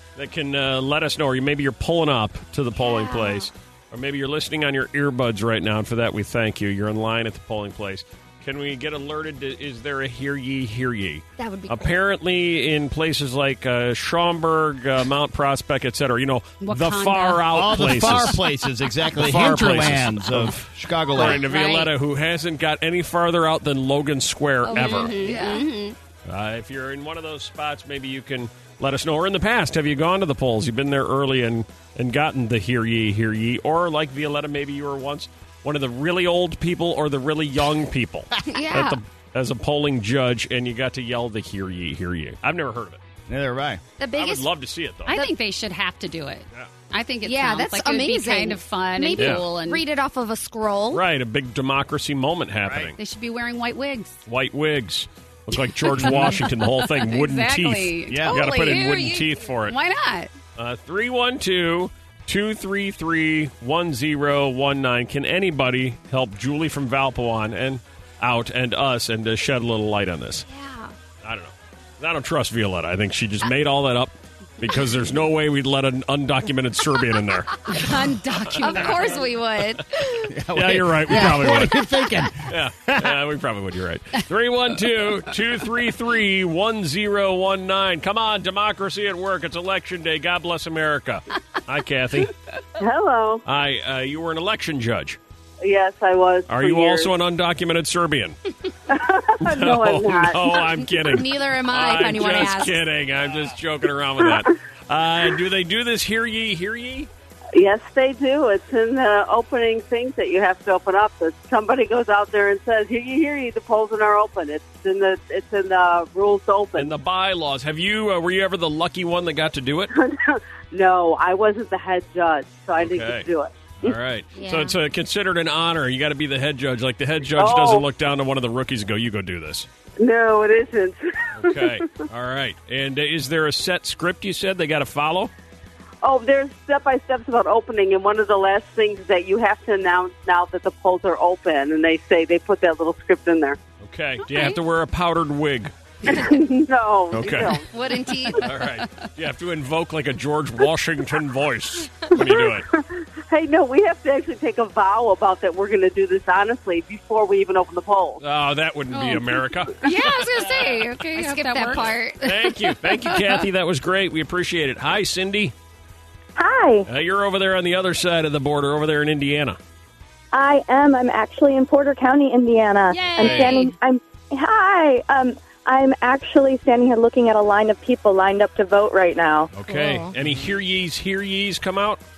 that can uh, let us know, or you- maybe you're pulling up to the polling Yeah. place, or maybe you're listening on your earbuds right now, and for that we thank you. You're in line at the polling place. Can we get alerted? To, is there a hear ye, hear ye? That would be cool. Apparently, in places like uh, Schaumburg, uh, Mount Prospect, etc., you know, the Wakanda. far out all places. the far places, exactly. The Far places. hinterlands of According Chicagoland. to Violetta, who hasn't got any farther out than Logan Square Oh, ever. Yeah. Uh, if you're in one of those spots, maybe you can let us know. Or in the past, have you gone to the polls? You've been there early and, and gotten the hear ye, hear ye. Or like Violetta, maybe you were once one of the really old people or the really young people Yeah. at the, as a polling judge, and you got to yell the hear ye, hear ye. I've never heard of it. Neither have I. The I would biggest love to see it, though. I think they should have to do it. I think it Yeah, sounds that's like it would be amazing. kind of fun Maybe and cool. And read it off of a scroll. right, a big democracy moment happening. they should be wearing white wigs. White wigs. Look like George Washington, the whole thing. Wooden exactly. teeth. Yeah. You totally. got to put in Here wooden you- teeth for it. Why not? Uh, 312-233-1019. Can anybody help Julie from Valpo on and out and us and uh, shed a little light on this? Yeah. I don't know. I don't trust Violetta. I think she just made all that up because there's no way we'd let an undocumented Serbian in there. Of Undocumented. course we would. Yeah, you're right. We probably would. What are you thinking? yeah, yeah, we probably would. You're right. 312 233 1019. Come on, democracy at work. It's election day. God bless America. Hi, Kathy. Hello. Hi, uh, you were an election judge. Yes, I was. Are for you years. also an undocumented Serbian? Oh, No, I'm not. no, I'm kidding. Neither am I. if I'm anyone just asks. kidding. I'm just joking around with that. Uh, do they do this? Hear ye, hear ye? Yes, they do. It's in the opening things that you have to open up. That somebody goes out there and says, "Here you hear you, the polls are open." It's in the it's in the rules to open. And the bylaws. Have you? Uh, were you ever the lucky one that got to do it? no, I wasn't the head judge, so I Okay. didn't do it. All right. So Yeah. it's uh, considered an honor. You got to be the head judge. Like the head judge Oh. doesn't look down to one of the rookies and go, "You go do this." No, it isn't. Okay. All right. And uh, is there a set script? You said they got to follow. oh, there's step by steps about opening, and one of the last things that you have to announce now that the polls are open, and they say they put that little script in there. Okay. Do you have to wear a powdered wig? no, you Okay. don't. Wooden teeth. All right. You have to invoke like a George Washington voice when you do it. Hey, no, we have to actually take a vow about that we're going to do this honestly before we even open the polls. Oh, that wouldn't be Oh. America. Yeah, I was gonna say. Okay, I if skipped that that works. part. Thank you. Thank you, Kathy. That was great. We appreciate it. Hi, Cindy. Hi. Uh, you're over there on the other side of the border, over there in Indiana. I am. I'm actually in Porter County, Indiana. Yay. I'm standing. I'm. Hi. Um, I'm actually standing here looking at a line of people lined up to vote right now. Okay. Cool. Any hear ye's, hear ye's come out?